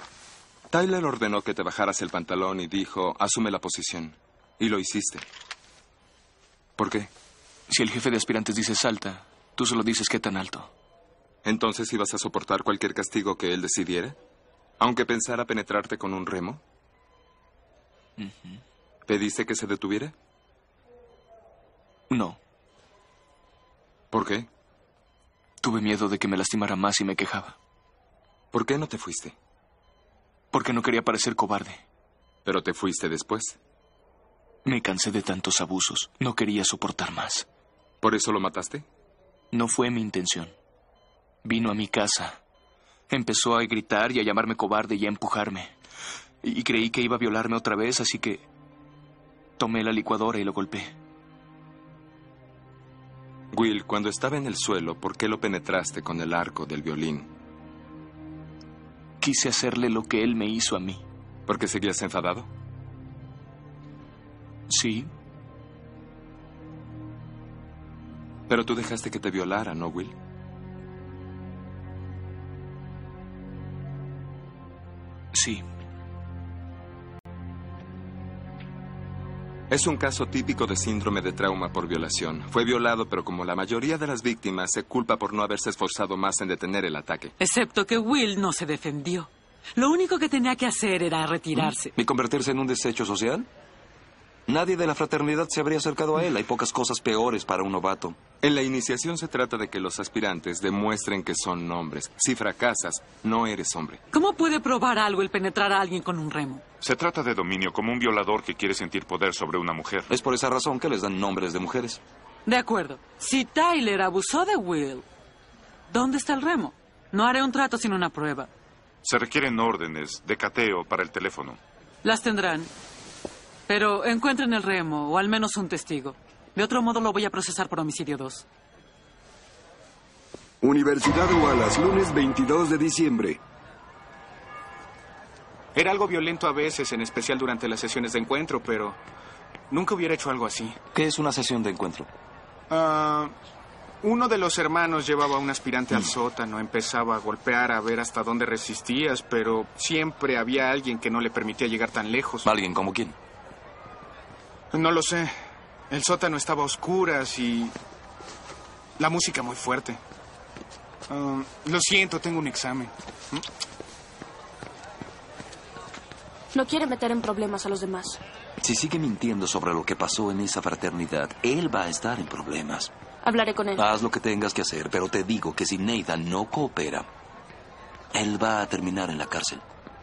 Tyler ordenó que te bajaras el pantalón y dijo, asume la posición. Y lo hiciste. ¿Por qué? Si el jefe de aspirantes dice salta, tú solo dices qué tan alto. ¿Entonces ibas a soportar cualquier castigo que él decidiera? Aunque pensara penetrarte con un remo, ¿pediste que se detuviera? No. ¿Por qué? Tuve miedo de que me lastimara más y me quejaba. ¿Por qué no te fuiste? Porque no quería parecer cobarde. Pero te fuiste después. Me cansé de tantos abusos. No quería soportar más. ¿Por eso lo mataste? No fue mi intención. Vino a mi casa. Empezó a gritar y a llamarme cobarde y a empujarme. Y creí que iba a violarme otra vez, así que tomé la licuadora y lo golpeé. Will, cuando estaba en el suelo, ¿por qué lo penetraste con el arco del violín? Quise hacerle lo que él me hizo a mí. ¿Porque seguías enfadado? Sí, Pero tú dejaste que te violara, ¿no, Will? sí. Es un caso típico de síndrome de trauma por violación. Fue violado, pero como la mayoría de las víctimas, se culpa por no haberse esforzado más en detener el ataque. Excepto que Will no se defendió. Lo único que tenía que hacer era retirarse. ¿Y convertirse en un desecho social? Nadie de la fraternidad se habría acercado a él. Hay pocas cosas peores para un novato. En la iniciación se trata de que los aspirantes demuestren que son hombres. Si fracasas, no eres hombre. ¿Cómo puede probar algo el penetrar a alguien con un remo? Se trata de dominio como un violador que quiere sentir poder sobre una mujer. Es por esa razón que les dan nombres de mujeres. De acuerdo. Si Tyler abusó de Will, ¿dónde está el remo? No haré un trato sin una prueba. Se requieren órdenes de cateo para el teléfono. Las tendrán. Pero encuentren el remo, o al menos un testigo. De otro modo lo voy a procesar por homicidio 2. Universidad Wallace, lunes 22 de diciembre. Era algo violento a veces, en especial durante las sesiones de encuentro, pero nunca hubiera hecho algo así. ¿Qué es una sesión de encuentro? Ah, uno de los hermanos llevaba a un aspirante Mm. al sótano, empezaba a golpear a ver hasta dónde resistías, pero siempre había alguien que no le permitía llegar tan lejos. ¿Alguien como quién? No lo sé. El sótano estaba a oscuras y la música muy fuerte. Ah, lo siento, tengo un examen. ¿Mm? No quiere meter en problemas a los demás. Si sigue mintiendo sobre lo que pasó en esa fraternidad, él va a estar en problemas. Hablaré con él. Haz lo que tengas que hacer, pero te digo que si Neida no coopera, él va a terminar en la cárcel.